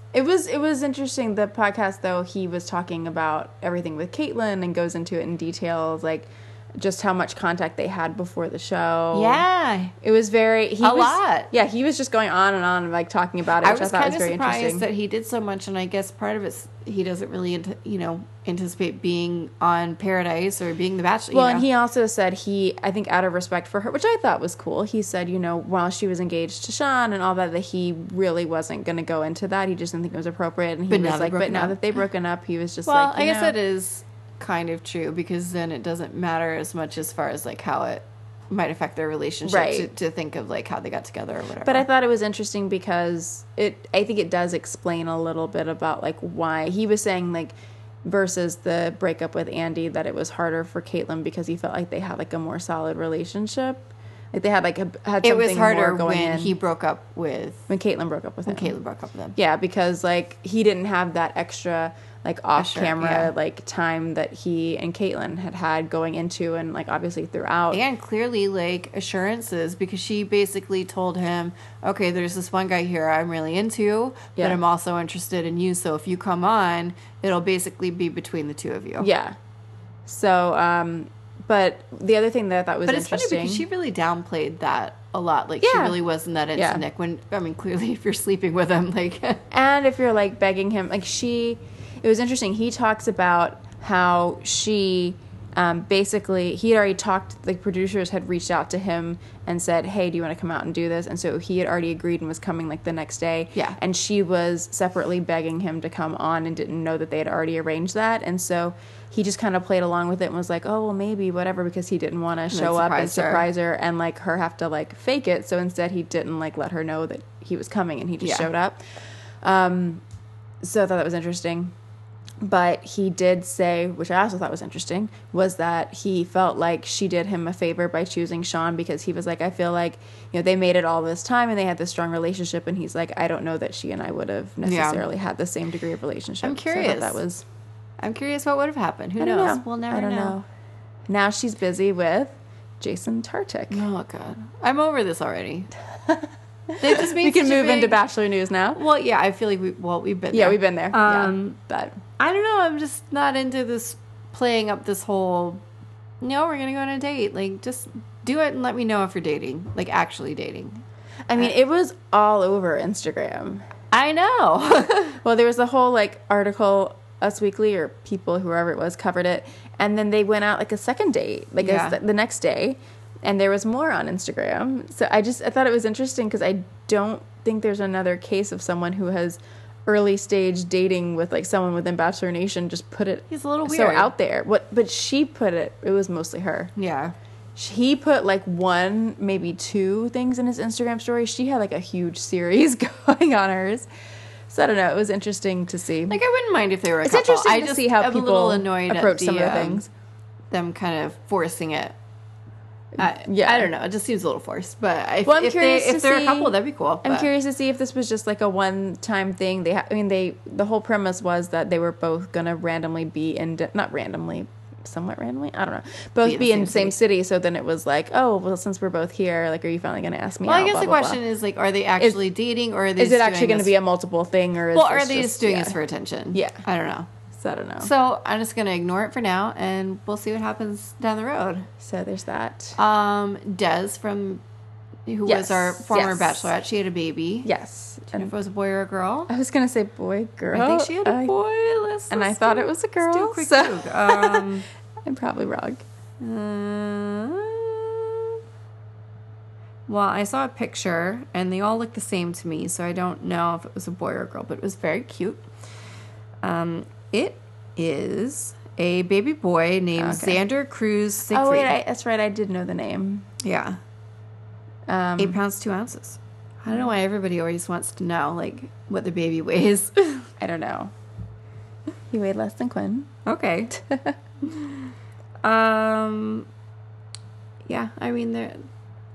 It was it was interesting. The podcast though, he was talking about everything with Caitlyn and goes into it in detail, like just how much contact they had before the show. Yeah. It was very he A was- lot. Yeah, he was just going on and on and like talking about it, I which I, was thought kind was of very interesting. surprised that he did so much, and I guess part of it's he doesn't really, ant- you know, anticipate being on Paradise or being The Bachelor. you well, and know. he also said he, I think, out of respect for her, which I thought was cool. He said, you know, while she was engaged to Sean and all that, that he really wasn't going to go into that. He just didn't think it was appropriate, and he But now was like, they've but broken now up. that they've broken up, he was just well, like, I guess that that is kind of true because then it doesn't matter as much as far as like how it might affect their relationship Right. to, to think of like how they got together or whatever. But I thought it was interesting because it I think it does explain a little bit about like why he was saying like versus the breakup with Andy that it was harder for Caitlyn because he felt like they had like a more solid relationship. Like they had like a had something it was harder more going when in he broke up with when Caitlyn broke up with him. Caleb broke up with him. Yeah, because like he didn't have that extra like off Extra, camera yeah. like time that he and Caitlyn had had going into and like obviously throughout. and clearly like assurances because she basically told him okay there's this one guy here i'm really into Yeah. but i'm also interested in you so if you come on it'll basically be between the two of you Yeah. So, um, but the other thing that I thought was but it's funny interesting. because she really downplayed that a lot like she Yeah. really wasn't that into Yeah. nick when i mean clearly if you're sleeping with him like and if you're like begging him, like she, it was interesting. He talks about how she, um, basically, he had already talked. The producers had reached out to him and said, "Hey, do you want to come out and do this?" And so he had already agreed and was coming like the next day. Yeah. And she was separately begging him to come on and didn't know that they had already arranged that. And so he just kind of played along with it and was like, "Oh, well, maybe whatever," because he didn't want to show up and surprised her. surprise supervisor and like her have to like fake it. So instead, he didn't like let her know that he was coming, and he just Yeah. showed up. Um, so I thought that was interesting. But he did say, which I also thought was interesting, was that he felt like she did him a favor by choosing Sean because he was like, I feel like, you know, they made it all this time and they had this strong relationship. And he's like, I don't know that she and I would have necessarily had the same degree of relationship. I'm So I thought curious. that was, i'm curious what would have happened who I don't knows know. we'll never I don't know. know. Now she's busy with Jason Tartik. oh god i'm over this already they just made we can such a move into big- bachelor news now. well yeah i feel like we well we've been Yeah, there. we've been there. Um, yeah, but I don't know. I'm just not into this playing up this whole. No, we're gonna go on a date. Like, just do it and let me know if you're dating. Like, actually dating. I mean, it was all over Instagram. I know. Well, there was a whole like article, Us Weekly or People, whoever it was, covered it, and then they went out like a second date, like Yeah. a, the next day, and there was more on Instagram. So I just I thought it was interesting because I don't think there's another case of someone who has early stage dating with like someone within Bachelor Nation just put it He's a little so weird. out there. What? But she put it. It was mostly her. yeah. he put like one, maybe two things in his Instagram story. She had like a huge series going on hers. So I don't know. It was interesting to see. Like, I wouldn't mind if they were. A it's couple. interesting I to just see how am people a little annoyed approach at the, some of the um, things. them kind of forcing it. I, Yeah. I don't know. It just seems a little forced. But if, Well, I'm if they curious to if they're see- a couple, that'd be cool. I'm but- curious to see if this was just like a one-time thing. They, ha- I mean, they the whole premise was that they were both gonna randomly be in, di- not randomly, somewhat randomly. I don't know. Both in be, the in same the same city. So then it was like, oh, well, since we're both here, like, are you finally gonna ask me? Well, I out? guess Blah, the blah, blah. question is like, are they actually dating or are they? is it actually going to be a multiple thing or is Well, this are they just doing yeah. this for attention? Yeah. I don't know. So I don't know. So I'm just gonna ignore it for now, and we'll see what happens down the road. So there's that. Um, Des from who was Yes, our former yes. bachelorette, she had a baby. Yes. and if it was a boy or a girl. I was gonna say boy, girl. Oh, I think she had a Oh, I- boy. Let's, and I let's thought do- it was a let's do girl, a quick so- Google. Um, I'm probably wrong. uh, well, I saw a picture, and they all look the same to me, so I don't know if it was a boy or a girl, but it was very cute. Um, it is a baby boy named Okay. Xander Cruz. Siegfried. Oh wait, I, that's right. I did know the name. Yeah. Um, Eight pounds, two ounces. I don't know why everybody always wants to know, like, what the baby weighs. I don't know. He weighed less than Quinn. okay. um, yeah, I mean, they're.